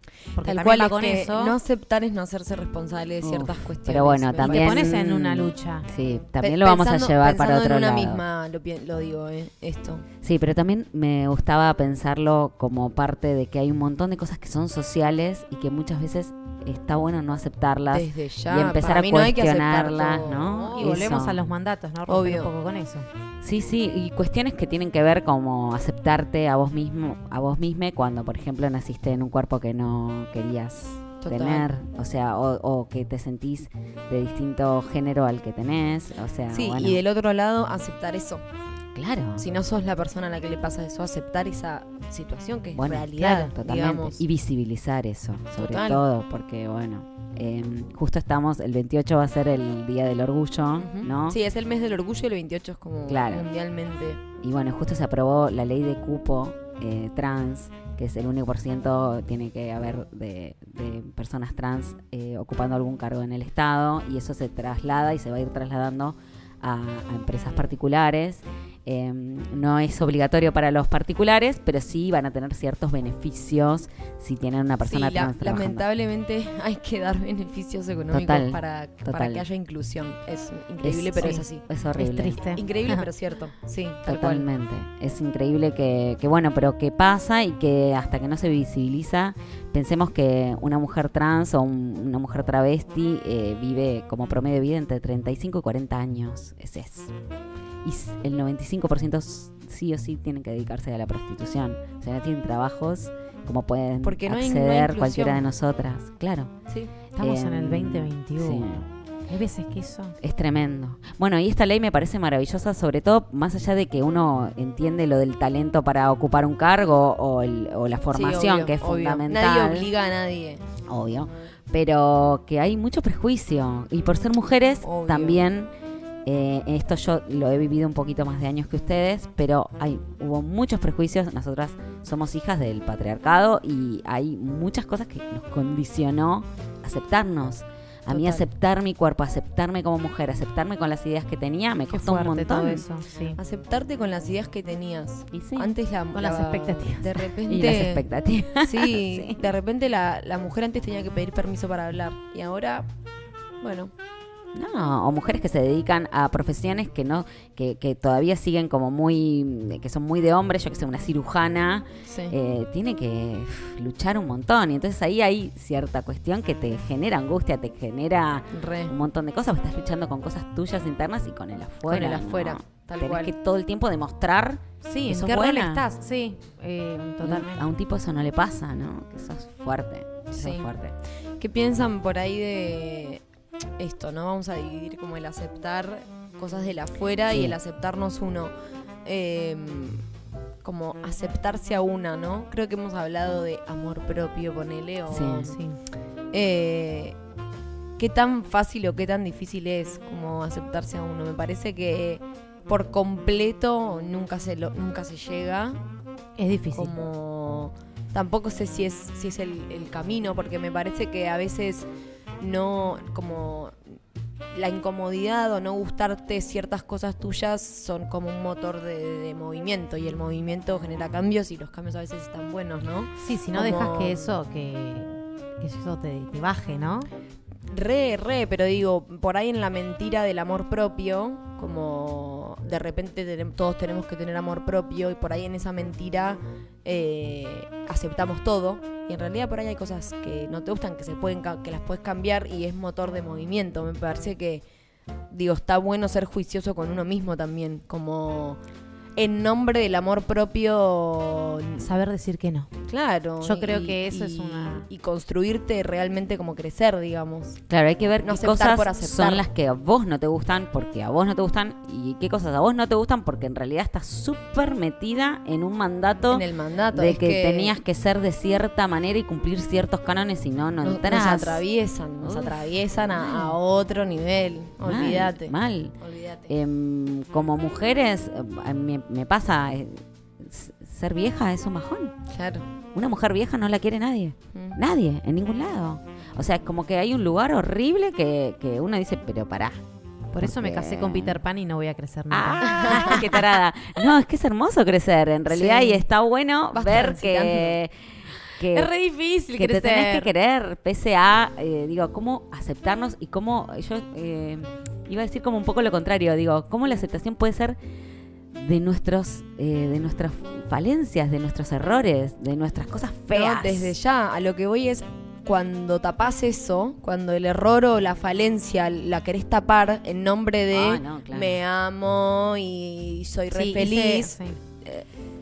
Porque Tal también cual va es con que eso. no aceptar es no hacerse responsable de ciertas Uf, cuestiones. Pero bueno, me también. Te pones en una lucha. Sí, Pe- también lo vamos pensando- a llevar para otro pensando en una lado. misma, lo, pi- lo digo, eh, esto. Sí, pero también me gustaba pensarlo como parte de que hay un montón de cosas que son sociales y que muchas veces está bueno no aceptarlas Desde ya. y empezar para a mí no hay que aceptar cuestionarlas, todo. ¿no? Y volvemos Eso. a los mandatos, ¿no? Romper Obvio. un poco con eso. Sí, sí, y cuestiones que tienen que ver como aceptarte a vos mismo, a vos misma cuando, por ejemplo, naciste en un cuerpo que no querías Total. tener, o sea, o, o que te sentís de distinto género al que tenés, o sea, Sí, bueno, y del otro lado, aceptar eso. claro, Si no sos la persona a la que le pasa eso, aceptar esa situación que es Bueno, realidad, totalmente, digamos. y visibilizar eso, sobre Total. todo, porque bueno, em, justo estamos, el 28 va a ser el Día del Orgullo, Ujú. ¿no? Sí, es el mes del orgullo y el 28 es como Claro. mundialmente. Y bueno, justo se aprobó la ley de cupo eh, trans, que es el 1% tiene que haber de, de personas trans eh, ocupando algún cargo en el Estado y eso se traslada y se va a ir trasladando a, a empresas particulares. Eh, no es obligatorio para los particulares, pero sí van a tener ciertos beneficios si tienen una persona sí, la- trans. trabajando. lamentablemente hay que dar beneficios económicos Total, para, para total. que haya inclusión. Es increíble, pero sí, es así. Es horrible. Es triste. Increíble, pero cierto. Sí, tal cual. Totalmente. Es increíble que, que, bueno, pero que pasa y que hasta que no se visibiliza, pensemos que una mujer trans o un- una mujer travesti eh, vive como promedio de vida entre 35 y 40 años. Ese es. Y s- el 95% s- sí o sí tienen que dedicarse a la prostitución. O sea, no tienen trabajos como pueden Porque no hay- no hay acceder inclusión. cualquiera de nosotras. Claro. Sí. Estamos en el Em, 2021. sí. Hay veces que eso. Es tremendo. Bueno, y esta ley me parece maravillosa, sobre todo más allá de que uno entiende lo del talento para ocupar un cargo o, el- o la formación, obvio, que es obvio. fundamental. Nadie obliga a nadie. Obvio. Pero que hay mucho prejuicio. Y por ser mujeres, Obvio. también, eh, esto yo lo he vivido un poquito más de años que ustedes, pero hay, hubo muchos prejuicios. Nosotras somos hijas del patriarcado y hay muchas cosas que nos condicionó aceptarnos. A mí Total. aceptar mi cuerpo, aceptarme como mujer, aceptarme con las ideas que tenía, me Qué costó un fuerte montón. todo eso. Sí. Aceptarte con las ideas que tenías. Y sí, Antes la, Con la- las expectativas. De repente. y las expectativas. Sí, Sí. de repente la, la mujer antes tenía que pedir permiso para hablar. Y ahora, bueno, No, o mujeres que se dedican a profesiones que no, que, que todavía siguen como muy, que son muy de hombre, yo que sé, una cirujana, sí. eh, tiene que uf, luchar un montón. Y entonces ahí hay cierta cuestión que te genera angustia, te genera re. un montón de cosas, porque estás luchando con cosas tuyas internas y con el afuera. Con el ¿no? afuera, tal Tenés cual. que todo el tiempo demostrar. Sí, que ¿en sos qué rol buena. estás? Sí, eh, Y un- totalmente. A un tipo eso no le pasa, ¿no? Que sos fuerte. que sos Sí. fuerte. ¿Qué piensan por ahí de esto, no? Vamos a dividir como el aceptar cosas del afuera y Sí. el aceptarnos uno. Eh, como aceptarse a una, ¿no? Creo que hemos hablado de amor propio, ponele, o... Sí. Sí. eh, qué tan fácil o qué tan difícil es como aceptarse a uno. Me parece que por completo nunca se lo, nunca se llega. Es difícil. Como tampoco sé si es, si es el, el camino, porque me parece que a veces no, como la incomodidad o no gustarte ciertas cosas tuyas son como un motor de, de movimiento y el movimiento genera cambios y los cambios a veces están buenos, ¿no? Sí, si no como- dejas que eso, que, que eso te, te baje, ¿no? Re, re, pero digo, por ahí en la mentira del amor propio, como de repente tenem- todos tenemos que tener amor propio y por ahí en esa mentira eh, aceptamos todo y en realidad por ahí hay cosas que no te gustan, que se pueden ca- que las puedes cambiar y es motor de movimiento. Me parece que, digo, está bueno ser juicioso con uno mismo también, como en nombre del amor propio Saber decir que no. claro Yo creo que eso es y- una- y construirte realmente como crecer digamos Claro, hay que ver qué No aceptar cosas por aceptar. son las que a vos no te gustan porque a vos no te gustan y qué cosas a vos no te gustan porque en realidad estás súper metida en un mandato en el mandato de es que, tenías que ser de cierta manera y cumplir ciertos cánones y no, no nos, nos entras. atraviesan, nos Uf, atraviesan a, a otro nivel. Mal, Olvídate. Mal. Olvídate. Em, como mujeres, eh, a mí me, me pasa, eh, s- ser vieja es un bajón. claro. Una mujer vieja no la quiere nadie. Mm. Nadie, en ningún lado. O sea, como que hay un lugar horrible que, que uno dice, pero pará. Por eso me casé con Porque- Peter Pan y no voy a crecer nunca. Ah, qué tarada. No, es que es hermoso crecer, en realidad, Sí. y está bueno Vas ver que, que, es re difícil que te crecer. tenés que querer, pese a, eh, digo, cómo aceptarnos y cómo, yo eh, iba a decir como un poco lo contrario, digo, cómo la aceptación puede ser de nuestros eh, de nuestras falencias, de nuestros errores, de nuestras cosas feas. No, desde ya, a lo que voy es cuando tapás eso, cuando el error o la falencia la querés tapar en nombre de Ah, no, claro. me amo y soy re Sí, feliz. hice- sí.